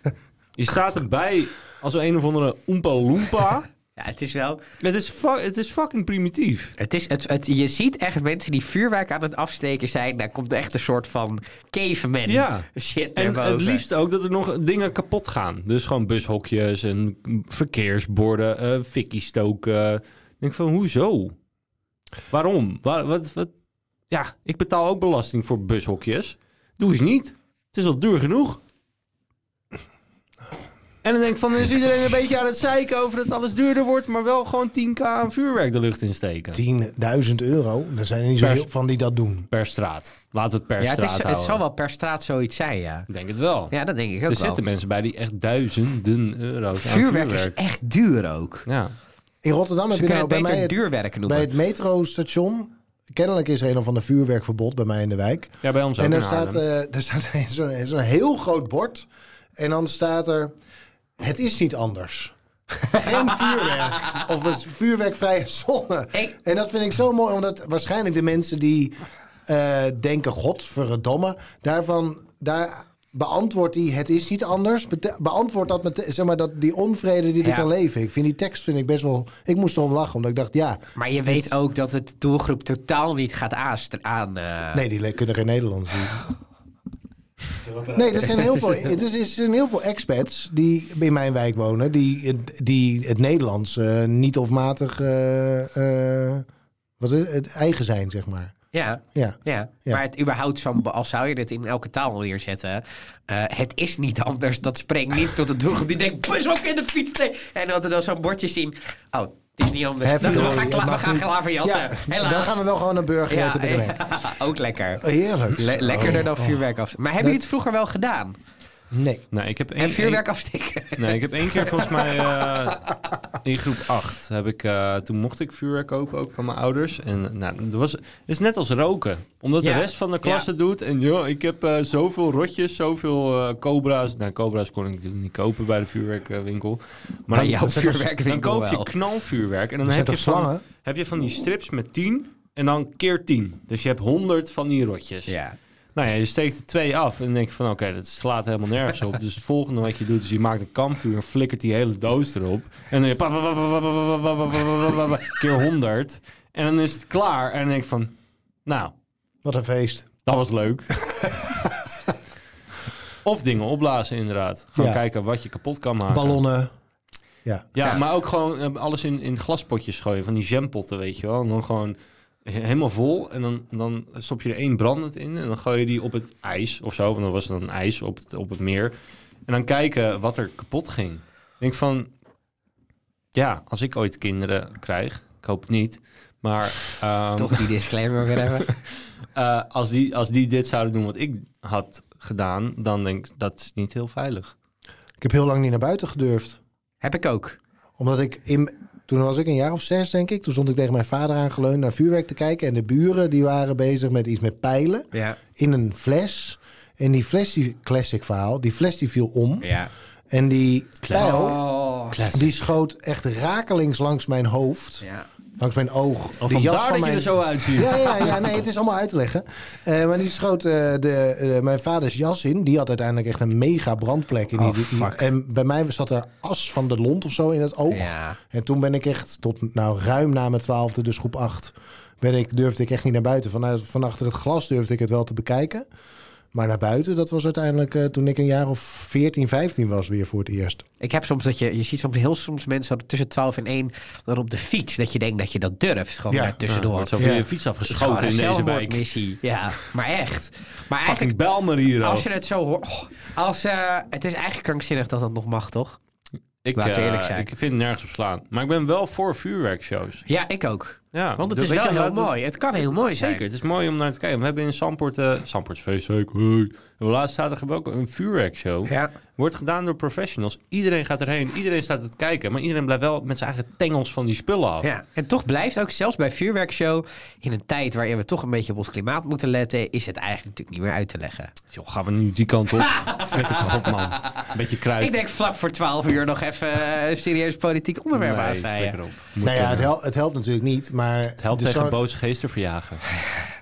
Je staat erbij als een of andere Oompa Loompa. ja, het is wel... het, is fu- het is fucking primitief. Het is, het, het, je ziet echt mensen die vuurwerk aan het afsteken zijn. Daar komt echt een soort van caveman Ja. shit naar En boven. het liefst ook dat er nog dingen kapot gaan. Dus gewoon bushokjes en verkeersborden, eh fikkie stoken. Ik denk van, hoezo? Waarom? Waar, wat, wat? Ja, ik betaal ook belasting voor bushokjes. Doe eens niet. Het is al duur genoeg. En dan denk ik van, dan is iedereen een beetje aan het zeiken over dat alles duurder wordt, maar wel gewoon 10k aan vuurwerk de lucht insteken. je 10.000 euro, er zijn er niet zo Pers- heel van die dat doen. Per straat. Laten we het per ja, het, straat is, het houden. zal wel per straat zoiets zijn, ja. Ik denk het wel. Ja, dat denk ik ook er wel. zitten mensen bij die echt duizenden euro's vuurwerk, aan vuurwerk. is echt duur ook. Ja. In Rotterdam Ze heb je nou kunnen het bij beter mij het, duurwerk noemen. bij het metrostation... Kennelijk is er een of ander vuurwerkverbod bij mij in de wijk. ja, bij ons ook. en in er staat, Haarlem. eh, er staat zo'n zo'n heel groot bord. En dan staat er... Het is niet anders. Geen vuurwerk. Of het is vuurwerkvrije zone. Ik- En dat vind ik zo mooi, omdat waarschijnlijk de mensen die eh denken... Godverdomme, daarvan... Daar, Beantwoord die het is niet anders. bete- Beantwoord dat met zeg maar, dat, die onvrede die er Ja. kan leven. Ik vind die tekst vind ik best wel. Ik moest erom lachen, omdat ik dacht, ja. Maar je weet ook dat het doelgroep totaal niet gaat aanstra- aan... eh, Nee, die le- kunnen geen Nederlands. Die... Nee, er zijn heel veel, er is- er zijn heel veel expats die in mijn wijk wonen, die, het- die het Nederlands eh, niet of matig eh, eh, wat is het, het eigen zijn, zeg maar. Ja. Ja. Ja. Ja. maar het überhaupt zo, als zou je het in elke taal neerzetten, eh, het is niet anders. Dat spreekt niet tot het doelgroep die denkt, bus ook in de fiets. nee." En dat er dan zo'n bordje zien, oh, het is niet anders. Heavy Dan, we lorry, gaan, kla- het we mag gaan niet. klaverjassen, Ja, helaas. Dan gaan we wel gewoon een burger uit de ja, Beek. ja, ook lekker. Heerlijk. Le- lekkerder dan Oh. vuurwerk afsteken. Maar hebben jullie het vroeger wel gedaan? Nee. Nee, Nou, ik heb één, En vuurwerk afsteken? één- nee, ik heb één keer volgens mij eh, in groep 8 heb ik, eh, toen mocht ik vuurwerk kopen ook van mijn ouders. En nou, dat was, het is net als roken. Omdat Ja. de rest van de klas Ja. het doet. En joh, ik heb eh, zoveel rotjes, zoveel eh, cobra's. Nou, cobra's kon ik natuurlijk niet kopen bij de vuurwerkwinkel. Maar Bij dan, jouw koop- dan vuurwerkwinkel koop je wel. knalvuurwerk. En dan Er zijn heb toch je, van, slangen? heb je van die strips met 10 en dan keer 10. Dus je hebt 100 van die rotjes. Ja. Nou ja, je steekt er twee af en dan denk je van oké, dat slaat helemaal nergens op. Dus het volgende wat je doet is je maakt een kampvuur en flikkert die hele doos erop. En dan je pa- pa- pa- pa- pa- pa- pa- pa- pa- pa- pa- keer 100. En dan is het klaar en dan denk ik van nou, Wat een feest. dat was leuk. Of dingen opblazen inderdaad. Gewoon Ja. kijken wat je kapot kan maken. Ballonnen. Ja. Ja, maar ook gewoon eh, alles in, in glaspotjes gooien. Van die jampotten, weet je wel. En dan gewoon he- helemaal vol. En dan, dan stop je er één brandend in. En dan gooi je die op het ijs of zo. Want dan was er dan ijs op het, op het meer. En dan kijken wat er kapot ging. Ik denk van... Ja, als ik ooit kinderen krijg... Ik hoop het niet. Maar ehm, Toch die disclaimer weer even. eh, als, die, als die dit zouden doen wat ik had gedaan... dan denk ik, dat is niet heel veilig. Ik heb heel lang niet naar buiten gedurfd. Heb ik ook. Omdat ik in. Toen was ik een jaar of zes, denk ik. Toen stond ik tegen mijn vader aangeleund naar vuurwerk te kijken. En de buren die waren bezig met iets met pijlen Ja. in een fles. En die fles, die classic verhaal, die fles die viel om. ja. En die pijl, Oh. die schoot echt rakelings langs mijn hoofd. Ja. Langs mijn oog. Of de jas vandaar van dat mijn... je er zo uitziet. Ja, ja, ja, nee, het is allemaal uit te leggen. Eh, maar die schoot eh, de, eh, mijn vaders jas in. Die had uiteindelijk echt een mega brandplek. In die, Oh, die- die- fuck. en bij mij zat er as van de lont of zo in het oog. Ja. En toen ben ik echt tot nou, ruim na mijn twaalfde, dus groep acht... Ben ik, durfde ik echt niet naar buiten. Vanuit, van achter het glas durfde ik het wel te bekijken. Maar naar buiten, dat was uiteindelijk eh, toen ik een jaar of 14, 15 was weer voor het eerst. Ik heb soms dat je, je ziet soms heel soms mensen zo tussen 12 en 1 dan op de fiets. Dat je denkt dat je dat durft. Gewoon Ja. Tussendoor daar tussendoor. wordt zo Ja. weer je fiets afgeschoten in deze wijk. missie. Ja, maar echt. Maar Fucking eigenlijk, bel me hier als je het zo hoort. oh, als, eh, het is eigenlijk krankzinnig dat dat nog mag, toch? Ik, Laten we eh, eerlijk zijn. ik vind nergens op slaan. Maar ik ben wel voor vuurwerkshows. Ja, ik ook. Ja, Want het dus is weet wel je, heel laat het- mooi. Het kan heel mooi zijn. Zeker, het is mooi om naar te kijken. We hebben in Zandpoort, eh Zandpoort's feestweek, hey. hebben we laatst zaterdag hebben we ook een vuurwerkshow. Ja. Wordt gedaan door professionals. Iedereen gaat erheen, iedereen staat het kijken. Maar iedereen blijft wel met zijn eigen tengels van die spullen af. Ja, en toch blijft ook zelfs bij vuurwerkshow, in een tijd waarin we toch een beetje op ons klimaat moeten letten, is het eigenlijk natuurlijk niet meer uit te leggen. Joh, gaan we nu die kant op? Flikker toch op, man. Beetje kruid. Ik denk vlak voor 12 uur nog even eh, een serieus politiek onderwerp nee, aansnijden. flikker op. Moet, Nou ja, eh, het, hel- het helpt natuurlijk niet, maar... het helpt dus tegen zo'n- boze geesten verjagen.